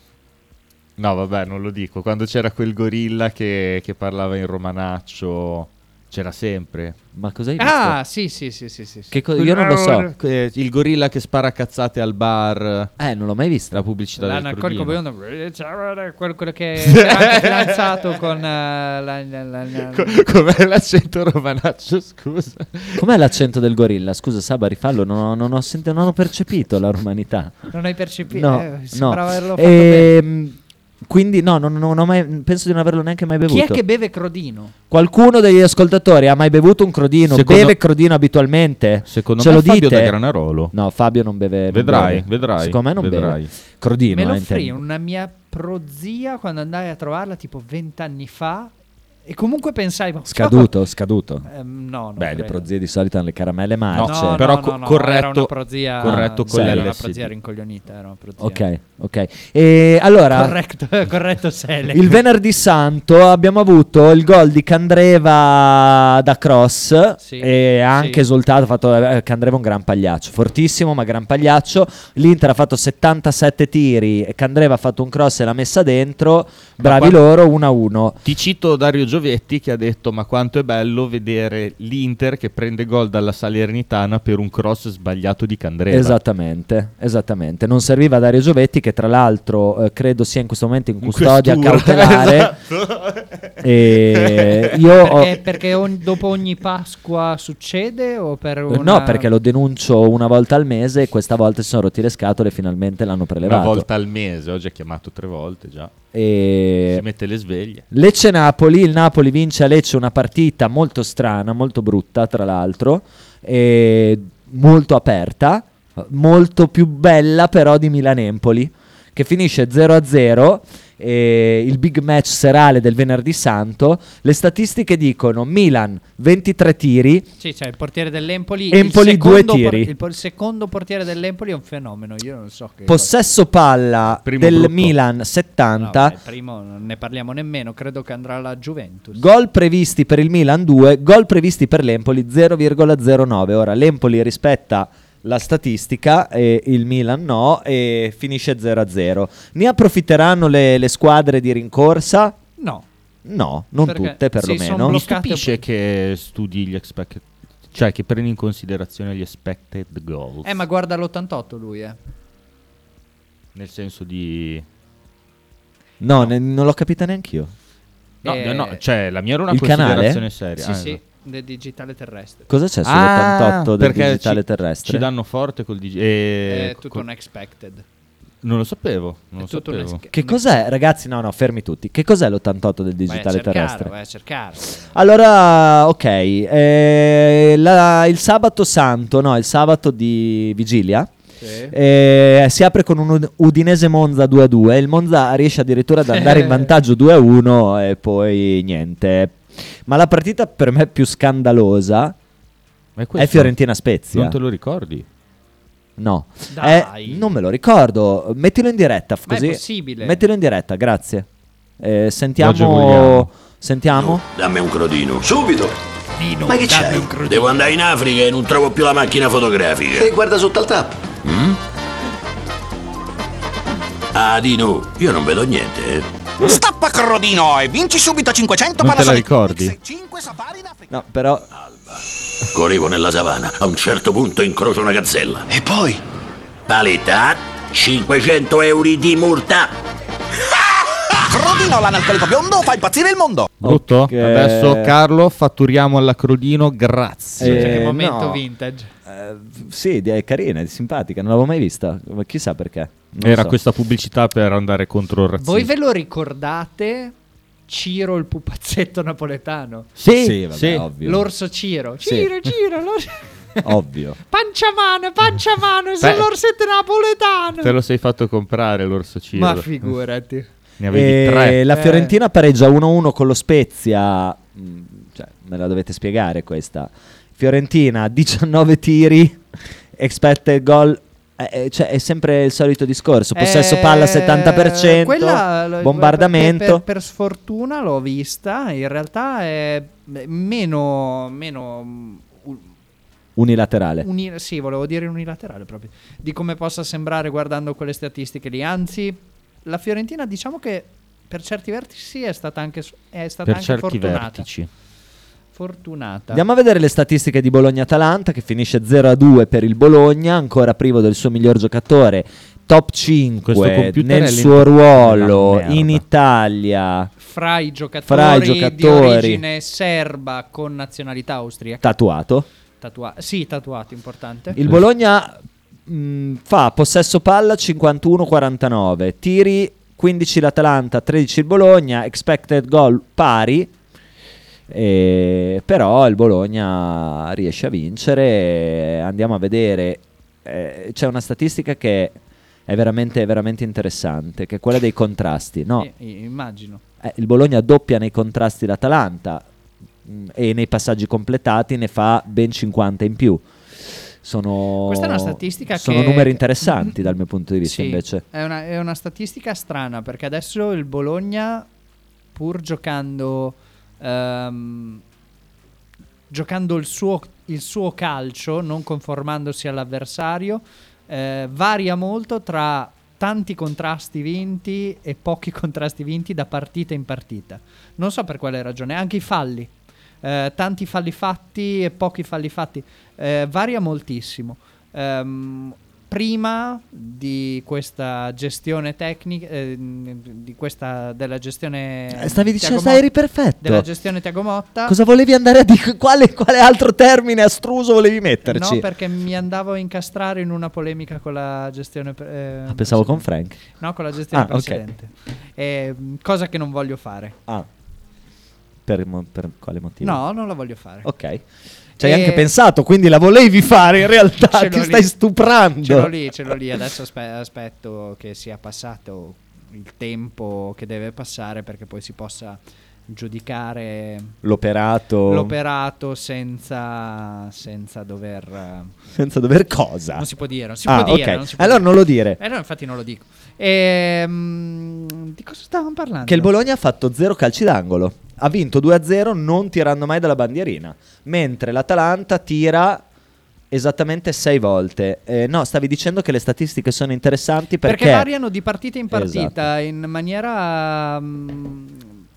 No, vabbè, non lo dico. Quando c'era quel gorilla che, che parlava in romanaccio, c'era sempre. Ma cos'hai Ah, sì, sì, sì, sì, sì. sì. Che cosa- io non lo so. Eh, Il gorilla che spara cazzate al bar. Eh, non l'ho mai visto. La pubblicità del L'analcolico crodino. biondo, quello, quello eh, che era anche fidanzato con eh, la, la- la- la- Co- Com'è l'accento romanaccio, scusa? Com'è l'accento del gorilla? Scusa, Saba, rifallo, non ho, non ho senti- non ho percepito la romanità. Non hai percepito? No, Eh, no. sembrava averlo fatto bene. Ehm, quindi no, non, non ho mai, penso di non averlo neanche mai bevuto. Chi è che beve crodino? Qualcuno degli ascoltatori ha mai bevuto un crodino? Secondo- Beve crodino abitualmente? Secondo Ce me lo Fabio dite? da Granarolo. No, Fabio non beve. non Vedrai, beve. vedrai, Secondo me non vedrai. beve. Crodino, Me lo eh, offrì intendo. una mia prozia quando andai a trovarla tipo vent'anni fa e comunque pensai... ma- Scaduto, scaduto. Ehm, no, non Beh, le credo. prozie cioè, di solito hanno le caramelle No, marce. no, però no, co- no, corretto- era una prozia, corretto con sì, era una l'LSD. prozia rincoglionita, era una prozia. Ok, ok. E allora... Corretto, corretto Selec. Il venerdì santo abbiamo avuto il gol di Candreva da cross Sì, e ha anche sì. esultato, ha fatto eh, Candreva è un gran pagliaccio, fortissimo ma gran pagliaccio. L'Inter ha fatto 77 tiri, e Candreva ha fatto un cross e l'ha messa dentro, bravi qua- loro 1-1. Ti cito Dario Giovetti che ha detto: Ma quanto è bello vedere l'Inter che prende gol dalla Salernitana per un cross sbagliato di Candreva. Esatto, Esattamente, esattamente. Non serviva Dario Giovetti che tra l'altro eh, credo sia in questo momento in custodia questura, Esatto. cautelare. E io ho- Esatto. perché, perché ogni- dopo ogni Pasqua succede o per una... Eh, No, perché lo denuncio una volta al mese e questa volta si sono rotti le scatole e finalmente l'hanno prelevato. Una volta al mese, oggi ha chiamato tre volte già. E- Si mette le sveglie. Lecce Napoli, il Napoli vince a Lecce una partita molto strana, molto brutta tra l'altro, e molto aperta, molto più bella però di Milan Empoli, che finisce 0-0, e il big match serale del venerdì santo, le statistiche dicono Milan 23 tiri, Sì, cioè il portiere dell'Empoli... Empoli il secondo due tiri. por- il, por- il secondo portiere dell'Empoli è un fenomeno, io non so che... cosa- possesso palla Primo del brutto. Milan No, 70, beh, primo non ne parliamo nemmeno, credo che andrà alla Juventus. Gol previsti per il Milan 2, gol previsti per l'Empoli 0,09. Ora l'Empoli rispetta la statistica e il Milan no e finisce 0-0. Ne approfitteranno le, le squadre di rincorsa? No. No, non Perché tutte si perlomeno. son Mi bloccate- stupisce che studi gli expected, cioè che prendi in considerazione gli expected goals. Eh, ma guarda l'88 lui, eh. Nel senso di. No, ne- non l'ho capita neanch'io. No, Eh, no, cioè la mia era una il canale? considerazione seria. Sì, Ah, sì, no. del digitale terrestre. Cosa c'è Ah, sull'88 del perché digitale ci- terrestre? Ci danno forte col digitale. È Eh, tutto un expected. Non lo sapevo. Non È lo tutto un sapevo. esche- Che cos'è? Ragazzi, no, no, fermi tutti. Che cos'è l'88 del Vai a digitale cercarlo, terrestre? vai a cercarlo. Allora, ok, eh, la- il sabato santo, no, il sabato di vigilia. eh, si apre con un Ud- Udinese Monza 2 a 2. Il Monza riesce addirittura ad andare in vantaggio 2 a 1 e poi niente. Ma la partita per me più scandalosa Ma è, è questo? Fiorentina Spezia. Non te lo ricordi? No, Eh, non me lo ricordo. Mettilo in diretta Ma è così. possibile? Mettilo in diretta, grazie. Eh, Lo agevoliamo. sentiamo. Sentiamo. Dammi un crodino, subito! Nino, Ma che dammi c'è? un crodino. Devo andare in Africa e non trovo più la macchina fotografica. E guarda sotto al tappo. Ah, Dino, io non vedo niente, eh. Stappa Crodino e vinci subito Non te 500 la Panasonic. ricordi? 5 safari in Africa. No, però. Correvo nella savana, a un certo punto incrocio una gazzella. E poi? Paletta, 500 euro di multa. Crodino, l'analcolico biondo, fa impazzire il mondo. Brutto? Ok. Adesso Carlo fatturiamo all'acrodino, grazie. Eh, cioè, momento no. vintage. Eh, f- sì, di- è carina, è simpatica. Non l'avevo mai vista. ma Chissà perché. Non Era so. questa pubblicità per andare contro il razzismo. Voi ve lo ricordate? Ciro il pupazzetto napoletano. Sì, Sì, vabbè, sì. ovvio. L'orso Ciro. Sì. Ciro, Ciro, l'orso... Ovvio. Panciamano, panciamano, sei sei Beh. l'orsetto napoletano. Te lo sei fatto comprare l'orso Ciro. Ma figurati. Ne avevi E tre. La Eh. Fiorentina pareggia 1-1 con lo Spezia. Mm, Cioè, me la dovete spiegare questa. Fiorentina 19 tiri, expected goal. eh, eh, cioè, è sempre il solito discorso: possesso Eh, palla 70%, quella, lo- bombardamento. Per, per- per sfortuna l'ho vista, in realtà è meno... meno mm, u- unilaterale. uni- sì, volevo dire unilaterale proprio. Di come possa sembrare guardando quelle statistiche lì. Anzi, la Fiorentina diciamo che per certi vertici è stata anche, s- è stata Per anche certi fortunata. vertici. Fortunata. Andiamo a vedere le statistiche di Bologna-Atalanta che finisce 0-2 per il Bologna, ancora privo del suo miglior giocatore, top 5 computer è nel lento- suo ruolo Una merda. in Italia. fra i giocatori, Fra i di giocatori. origine serba con nazionalità austriaca. Tatuato. Tatua- sì, tatuato, importante. Il Bologna mh, fa possesso palla 51-49, tiri 15 l'Atalanta, 13 il Bologna, expected goal pari. E però il Bologna riesce a vincere. Andiamo a vedere. eh, c'è una statistica che è veramente, veramente interessante, che è quella dei contrasti. No? Eh, eh, immagino. Eh, il Bologna doppia nei contrasti l'Atalanta mh, e nei passaggi completati ne fa ben 50 in più. Sono, Questa è una statistica sono che- numeri interessanti dal mio punto di vista Sì, invece. È una, è una statistica strana perché adesso il Bologna, pur giocando, ehm, giocando il, suo, il suo calcio, non conformandosi all'avversario, eh, varia molto tra tanti contrasti vinti e pochi contrasti vinti da partita in partita. Non so per quale ragione, anche i falli. Eh, tanti falli fatti e pochi falli fatti. Eh, varia moltissimo. Ehm, prima di questa gestione tecnica, ehm, di questa della gestione. Eh, stavi dicendo, Thiago Mo- stai eri perfetto. Della gestione Tiago Motta. Cosa volevi andare a dire? Quale, quale altro termine astruso volevi metterci? No, perché mi andavo a incastrare in una polemica con la gestione. pre- eh, Ah, Pensavo con Frank. No, con la gestione Ah, ok. precedente. Ehm, cosa che non voglio fare. Ah. Per, mo- per quale motivo? No, non la voglio fare. Ok. Ci hai E- anche pensato, quindi la volevi fare in realtà. Ce Ah, Ti l'ho stai lì. stuprando. Ce l'ho lì, ce l'ho lì. Adesso aspe- aspetto che sia passato il tempo che deve passare perché poi si possa giudicare L'operato. l'operato senza, senza dover... eh, Senza dover cosa? Non si può dire, non si Ah, può dire. ok. non si può Allora dire. non lo dire. Eh no, infatti non lo dico. Eh, Ehm, di cosa stavamo parlando? Che il Bologna ha fatto 0 calci d'angolo. Ha vinto 2-0 non tirando mai dalla bandierina. Mentre l'Atalanta tira esattamente 6 volte. Eh, no, stavi dicendo che le statistiche sono interessanti perché... Esatto. Perché, variano di partita in partita in maniera... mm,